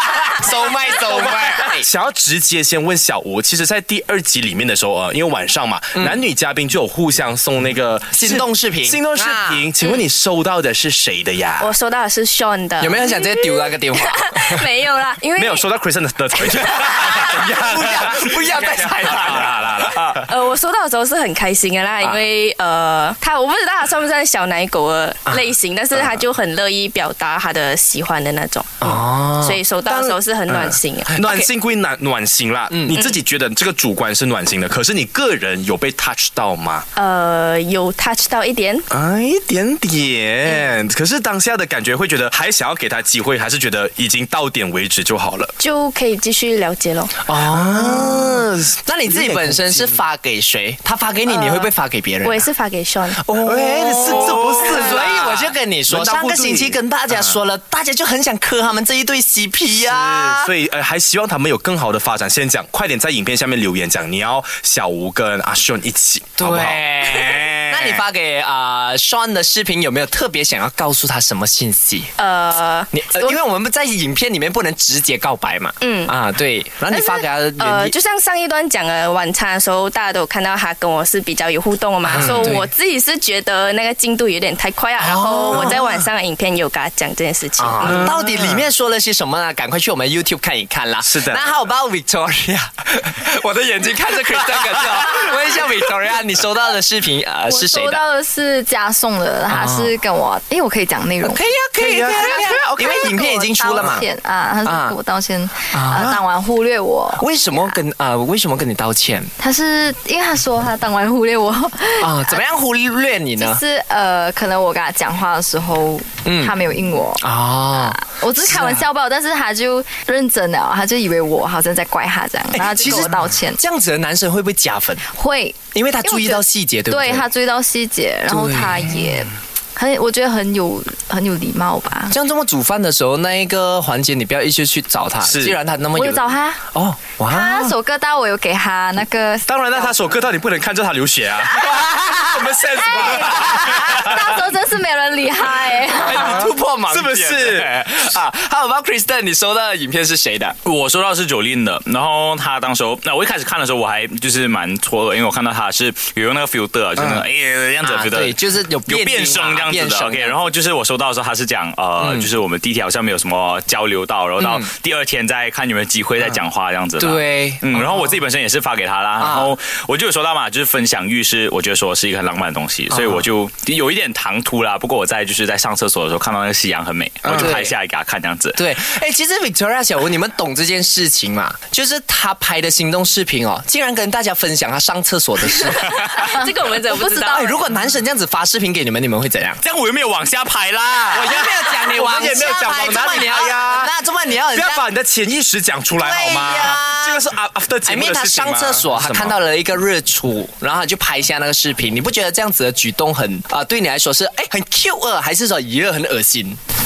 收麦收麦。 想要直接先问小吴，其实，在第二集里面的时候，呃，因为晚上嘛，男女嘉宾就有互相送那个嗯心动视频啊心动视频，请问你收到的是谁的呀？我收到的是 Sean 的， 有没有人想直接丢那个电话？ 没有 啦，因为没有收到 Kristen 的腿。不要不要再猜太 啦他了。啦啦啦！呃，我收到的时候是很开心的啊啦，因为、呃，他我不知道他算不算小奶狗的类型，啊但是他就很乐意表达他的喜欢的那种，哦、所以收到的时候是很暖心的。 暖心归暖暖心啦，嗯你自己觉得这个主观是暖心的，可是你个人有被 touch 到吗？呃，有 touch 到一点，啊，一点点。可是当下的感觉会觉得还想要给他机会，还是觉得已经到点为止就好了就可以继续了解咯。啊？ 那你自己本身是发给谁？他发给你，你会不会发给别人啊？我也是发给 Sean，哦哎你是这不是啦所以我就跟你说，轮到上部队个星期跟大家说了，大家就很想磕他们这一对 CP 啊。所以呃，还希望他们有更好的发展。先讲，快点在影片下面留言讲，你要小吴跟阿炫一起，好不好？对，那你发给啊、呃 Sean 的视频有没有特别想要告诉他什么信息？呃，你、呃、我因为我们在影片里面不能直接告白嘛。嗯啊，对。然后你发给他的原因，呃，就像上一段讲的晚餐的时候，大家都有看到他跟我是比较有互动的嘛，所以嗯对哦我自己是觉得那个进度有点太快啊。然后我在晚上的影片有跟他讲这件事情。啊到底里面说了些什么呢？赶快去我们 YouTube 看一看啦。是的那还有包括 Victoria，我 的眼睛看着 Kristen 可是哦。 问一下 Victoria，你收到的视频呃我是谁收的？到的是加送的，他是跟我，因为我可以讲内容。可以啊，可以啊，可以啊，可以啊因为影片已经出了嘛道。歉啊，他是跟我道歉，啊，当晚忽略我。为什么跟啊、为什么跟你道歉 他是因为他说他当晚忽略我，啊、怎么样忽略你就呢？是呃，可能我跟他讲话的时候，嗯他没有应我，哦，我只是开啊玩笑吧，但是他就认真了，他就以为我好像在怪他这样，哎然后他其就实跟我道歉。这样子的男生会不会加分？会，因为他注意到细节，对不对？对他注意到细节，然后他也很，我觉得很有很有礼貌吧。像这么煮饭的时候，那一个环节你不要一直去找他，是既然他那么我有找他，啊哦，他哇那，首歌单我有给他那个，啊当然了， 他首歌到底不能看着他流血啊，哎 什么 sense 吧？那时候真是没人理他哎、哎你突破盲是不是点 啊？还有包括 Kristen，你收到的影片是谁的？我收到的是九令的，然后他当时候，那我一开始看的时候我还就是蛮错愕，因为我看到他是有用那个 filter，啊就是那个哎、这样子的啊 filter，、对，就是有有变音声嘛这样变子的声啊，OK。然后就是我收到的时候，他是讲呃，就是我们第一天好像没有什么交流到，然后到第二天再看有没有机会再讲话这样子的。对嗯，然后我自己本身也是发给他啦，然后我就有说到嘛，就是分享欲是我觉得说是一个很浪漫的东西，所以我就有一点唐突啦。不过我在就是在上厕所的时候看到那个夕阳很美，我就对拍下来给他看这样子。对，哎，其实 Victoria 小吴，你们懂这件事情吗？就是他拍的行动视频哦，竟然跟大家分享他上厕所的 事。 这个我们怎么不知道哎，？如果男神这样子发视频给你们，你们会怎样？这样我又没有往下拍啦， 我就没有讲你往我们也没有讲往哪里拍呀那这么你要很不要把你的潜意识讲出来好吗对呀？这个是 af- after 节前目面的他事情吗上厕所，他什么看到了一个日出，然后他就拍下那个视频。你不觉得这样子的举动很啊、对你来说是哎很 cute 啊，还是说也很恶心？